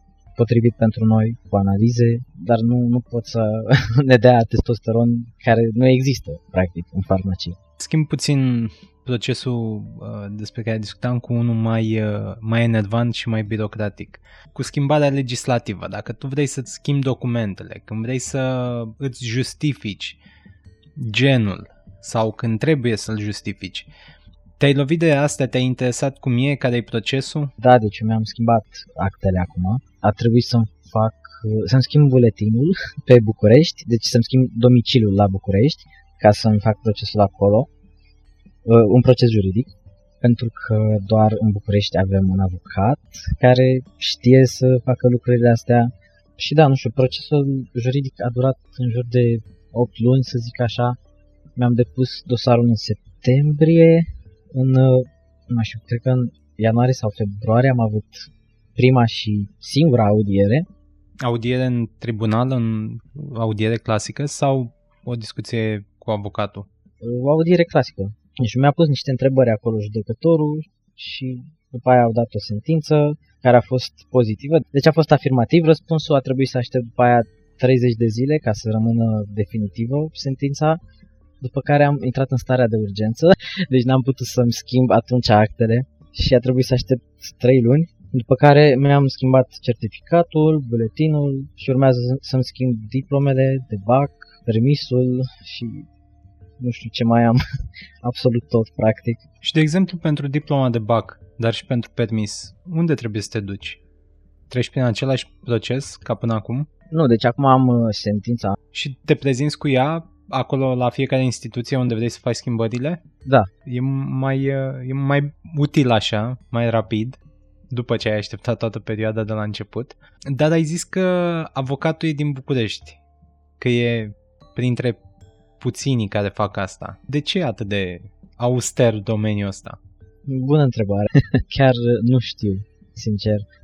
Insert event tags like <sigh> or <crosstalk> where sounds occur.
potrivit pentru noi, cu analize, dar nu, nu pot să <laughs> ne dea testosteron care nu există, practic, în farmacie. Schimb puțin procesul uh, despre care discutam cu unul mai, uh, mai enervant și mai birocratic. Cu schimbarea legislativă, dacă tu vrei să-ți schimbi documentele, când vrei să îți justifici genul sau când trebuie să-l justifici, te-ai lovit de asta? Te-ai interesat cum e? Care e procesul? Da, deci mi-am schimbat actele acum. A trebuit să-mi fac, să-mi schimb buletinul <laughs> pe București, deci să-mi schimb domiciliul la București ca să-mi fac procesul acolo uh, un proces juridic, pentru că doar în București avem un avocat care știe să facă lucrurile astea. Și da, nu știu, procesul juridic a durat în jur de 8 luni, să zic așa. Mi-am depus dosarul în septembrie, în, nu știu, cred că în ianuarie sau februarie am avut prima și singura audiere. Audiere în tribunal, în audiere clasică sau o discuție cu avocatul? O audiere clasică. Deci mi-a pus niște întrebări acolo judecătorul și după aia au dat o sentință care a fost pozitivă. Deci a fost afirmativ, răspunsul a trebuit să aștept după aia 30 de zile ca să rămână definitivă sentința, după care am intrat în starea de urgență, <laughs> deci n-am putut să-mi schimb atunci actele și a trebuit să aștept 3 luni După care mi-am schimbat certificatul, buletinul și urmează să-mi schimb diplomele de BAC, permisul și nu știu ce mai am, <laughs> absolut tot practic. Și de exemplu pentru diploma de BAC, dar și pentru permis, unde trebuie să te duci? Treci prin același proces ca până acum? Nu, deci acum am uh, sentința. Și te prezinți cu ea acolo la fiecare instituție unde vrei să faci schimbările? Da. E mai, uh, e mai util așa, mai rapid, după ce ai așteptat toată perioada de la început. Dar ai zis că avocatul e din București, că e printre puținii care fac asta. De ce e atât de auster domeniul ăsta? Bună întrebare. <laughs> Chiar nu știu, sincer.